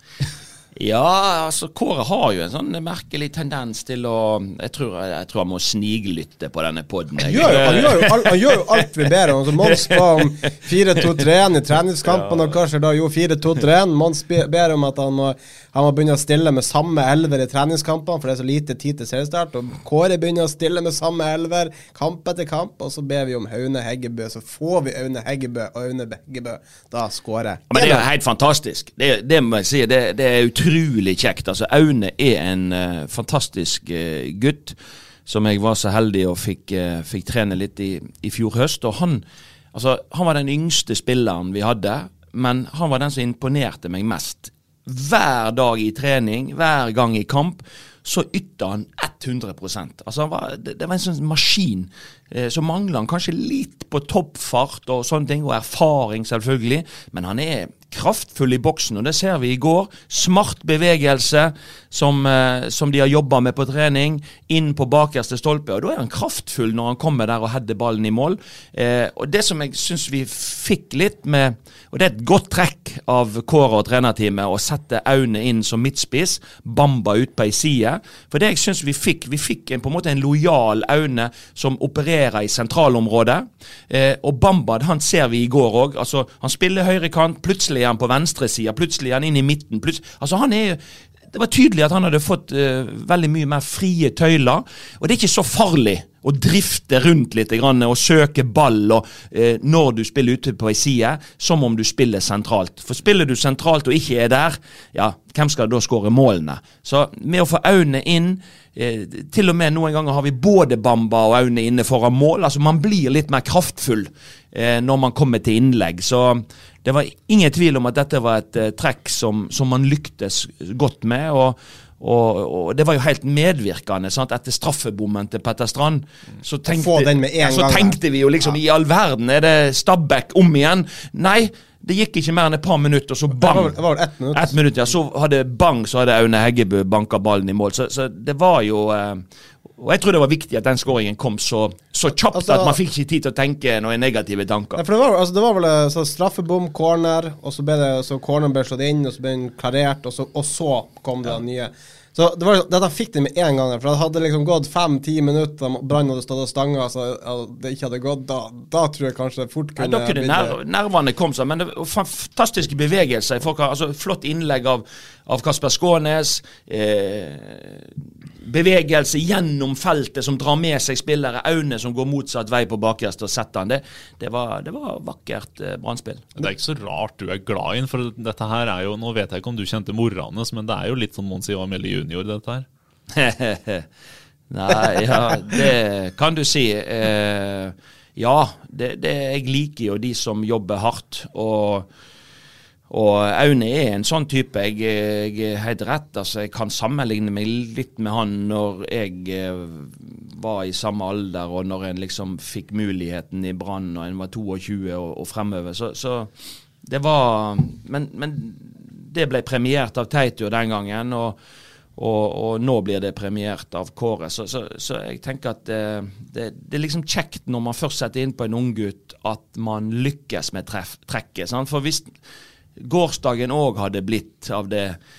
Ja, altså Kåre har jo en sånn merkelig tendens til å Jeg tror, jeg tror han må sniglytte på denne poden. Han han, han gjør jo alt vi ber om. Altså, Mons ba om 4-2-3-1 i treningskampen, og kanskje da? Jo, 4-2-3-1. Mons ber om at han må, han må begynne å stille med samme elver i treningskampene, for det er så lite tid til seriestart. Og Kåre begynner å stille med samme elver kamp etter kamp, og så ber vi om Aune Heggebø. Så får vi Aune Heggebø og Aune Heggebø. Da skårer Ja, Men det er jo helt fantastisk. Det, det må jeg si. Det, det er utrolig kjekt. Altså, Aune er en uh, fantastisk uh, gutt som jeg var så heldig og fikk, uh, fikk trene litt i, i fjor høst. Og han, altså, han var den yngste spilleren vi hadde, men han var den som imponerte meg mest. Hver dag i trening, hver gang i kamp, så ytta han 100 Altså han var, det, det var en sånn maskin. Eh, så mangler han kanskje litt på toppfart og sånne ting, og erfaring selvfølgelig, men han er kraftfull i boksen, og det ser vi i går. Smart bevegelse som, eh, som de har jobba med på trening, inn på bakerste stolpe, og da er han kraftfull når han kommer der og header ballen i mål. Eh, og det som jeg syns vi fikk litt med, og det er et godt trekk av Kåre og trenerteamet, å sette Aune inn som midtspiss, Bamba ut på ei side. For det jeg syns vi fikk, vi fikk en, på en måte en lojal Aune som opererer i sentralområdet. Eh, og Bamba han ser vi i går òg. Altså, han spiller høyrekant, plutselig er han på venstresida, plutselig er han inn i midten. Altså han er det var tydelig at han hadde fått uh, veldig mye mer frie tøyler. Og det er ikke så farlig å drifte rundt litt grann, og søke ball og, uh, når du spiller ute på ei side, som om du spiller sentralt. For spiller du sentralt og ikke er der, ja, hvem skal da skåre målene? Så med å få Aune inn eh, Til og med noen ganger har vi både Bamba og Aune inne foran mål. altså Man blir litt mer kraftfull når man kommer til innlegg. Så det var ingen tvil om at dette var et eh, trekk som, som man lyktes godt med. og og, og det var jo helt medvirkende. sant? Etter straffebommen til Petter Strand, så tenkte, ja, så tenkte vi jo liksom I all verden, er det Stabæk om igjen? Nei, det gikk ikke mer enn et par minutter, og så bang! Det var, det var ett minutt. Et minutt, ja. Så hadde bang, så hadde Aune Heggebø banka ballen i mål. Så, så det var jo eh, Og jeg tror det var viktig at den skåringen kom så, så kjapt Altså- at man fikk ikke tid til å tenke noen negative tanker. Ja, for det var, altså, det var vel eh, så straffebom, corner, og så ble det så corneren ble slått inn, og så ble den klarert, og så, og så kom det nye. Så det var dette fikk de med en gang. For det hadde liksom gått fem-ti minutter, og Brann hadde stått og stanga, så ja, det ikke hadde gått, da, da tror jeg kanskje det fort kunne kunne blitt- nervene kom seg, men det fantastiske bevegelser. Folk har, altså, flott innlegg av, av Kasper Skånes. Eh, bevegelse gjennom feltet som drar med seg spillere. Aune som går motsatt vei på bakerste og setter han. Det, det, var, det var vakkert eh, brannspill. Det er ikke så rart du er glad i den, for dette her er jo Nå vet jeg ikke om du kjente mora hans, men det er jo litt sånn Monsi Amelie junior, dette her. Nei, ja, det kan du si. Eh, ja, det, det, jeg liker jo de som jobber hardt. og og Aune er en sånn type. Jeg, jeg helt rett. altså Jeg kan sammenligne meg litt med han når jeg eh, var i samme alder, og når en liksom fikk muligheten i Brann og en var 22 og, og fremover. Så, så det var men, men det ble premiert av Teitio den gangen. og og, og, nå blir det premiert av Kåre. Så, så, så jeg tenker at det, det, det, er liksom kjekt når man først setter inn på en unggutt, at man lykkes med treff, trekket. Sant? For hvis gårsdagen òg hadde blitt av det